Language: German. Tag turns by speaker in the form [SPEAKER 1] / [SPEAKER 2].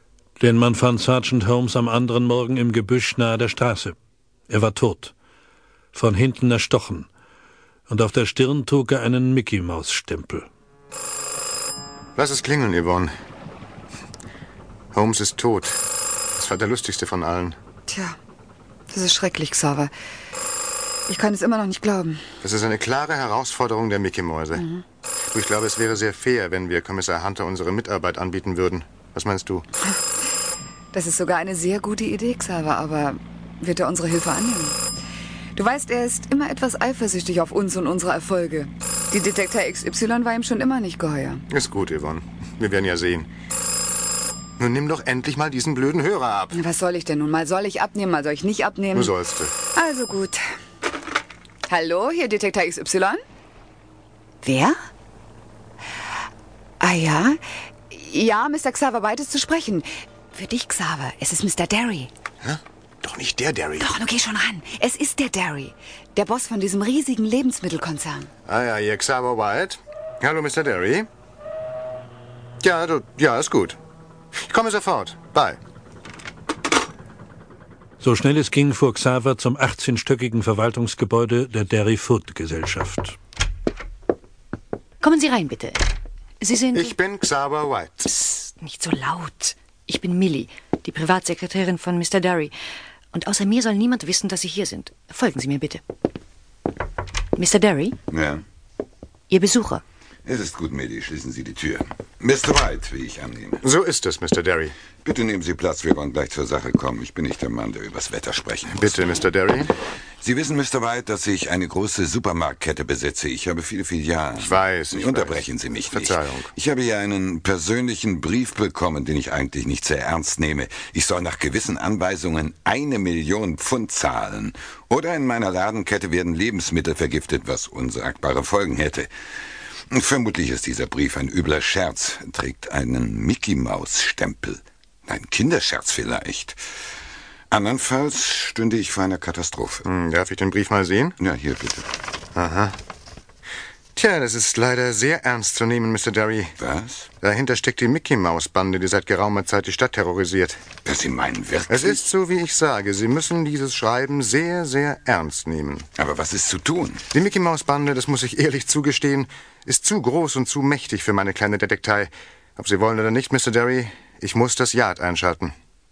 [SPEAKER 1] Denn man fand Sergeant Holmes am anderen Morgen im Gebüsch nahe der Straße. Er war tot, von hinten erstochen, und auf der Stirn trug er einen Mickey-Maus-Stempel.
[SPEAKER 2] Lass es klingeln, Yvonne. Holmes ist tot. Das war der lustigste von allen.
[SPEAKER 3] Tja, das ist schrecklich, Xaver. Ich kann es immer noch nicht glauben.
[SPEAKER 2] Das ist eine klare Herausforderung der Mickey-Mäuse. Mhm. Ich glaube, es wäre sehr fair, wenn wir Kommissar Hunter unsere Mitarbeit anbieten würden. Was meinst du?
[SPEAKER 3] Das ist sogar eine sehr gute Idee, Xaver, aber wird er unsere Hilfe annehmen? Du weißt, er ist immer etwas eifersüchtig auf uns und unsere Erfolge. Die Detektor XY war ihm schon immer nicht geheuer.
[SPEAKER 2] Ist gut, Yvonne. Wir werden ja sehen. Nun nimm doch endlich mal diesen blöden Hörer ab.
[SPEAKER 3] Was soll ich denn nun? Mal soll ich abnehmen, mal soll ich nicht abnehmen?
[SPEAKER 2] Du sollst. Du.
[SPEAKER 3] Also gut. Hallo, hier Detektor XY? Wer? Ah ja? Ja, Mr. Xaver Beides zu sprechen. Für dich, Xaver. Es ist Mr. Derry.
[SPEAKER 2] Hä? Doch nicht der Derry.
[SPEAKER 3] Doch, nun geh schon ran. Es ist der Derry. Der Boss von diesem riesigen Lebensmittelkonzern.
[SPEAKER 2] Ah ja, hier Xaver White. Hallo, Mr. Derry. Ja, du, ja, ist gut. Ich komme sofort. Bye.
[SPEAKER 1] So schnell es ging, fuhr Xaver zum 18-stöckigen Verwaltungsgebäude der Derry Food Gesellschaft.
[SPEAKER 4] Kommen Sie rein, bitte. Sie sind.
[SPEAKER 2] Ich bin Xaver White.
[SPEAKER 4] Psst, nicht so laut. Ich bin Millie, die Privatsekretärin von Mr. Derry. Und außer mir soll niemand wissen, dass Sie hier sind. Folgen Sie mir bitte. Mr. Derry?
[SPEAKER 5] Ja.
[SPEAKER 4] Ihr Besucher.
[SPEAKER 5] Es ist gut, Millie. Schließen Sie die Tür. Mr. White, wie ich annehme.
[SPEAKER 2] So ist es, Mr. Derry.
[SPEAKER 5] Bitte nehmen Sie Platz, wir wollen gleich zur Sache kommen. Ich bin nicht der Mann, der übers Wetter sprechen muss.
[SPEAKER 2] Bitte, Mr. Derry.
[SPEAKER 5] Sie wissen, Mr. White, dass ich eine große Supermarktkette besitze. Ich habe viele Filialen.
[SPEAKER 2] Ich weiß. Ich
[SPEAKER 5] Unterbrechen
[SPEAKER 2] weiß.
[SPEAKER 5] Sie mich nicht.
[SPEAKER 2] Verzeihung.
[SPEAKER 5] Ich habe hier einen persönlichen Brief bekommen, den ich eigentlich nicht sehr ernst nehme. Ich soll nach gewissen Anweisungen eine Million Pfund zahlen. Oder in meiner Ladenkette werden Lebensmittel vergiftet, was unsagbare Folgen hätte. Vermutlich ist dieser Brief ein übler Scherz, trägt einen Mickey-Maus-Stempel. Ein Kinderscherz vielleicht. Andernfalls stünde ich vor einer Katastrophe.
[SPEAKER 2] Hm, darf ich den Brief mal sehen?
[SPEAKER 5] Ja, hier bitte.
[SPEAKER 2] Aha. Tja, das ist leider sehr ernst zu nehmen, Mr. Derry.
[SPEAKER 5] Was?
[SPEAKER 2] Dahinter steckt die Mickey-Maus-Bande, die seit geraumer Zeit die Stadt terrorisiert.
[SPEAKER 5] Das Sie meinen wirklich?
[SPEAKER 2] Es ist so, wie ich sage. Sie müssen dieses Schreiben sehr, sehr ernst nehmen.
[SPEAKER 5] Aber was ist zu tun?
[SPEAKER 2] Die Mickey-Maus-Bande, das muss ich ehrlich zugestehen, ist zu groß und zu mächtig für meine kleine Detektei. Ob Sie wollen oder nicht, Mr. Derry, ich muss das Yard einschalten.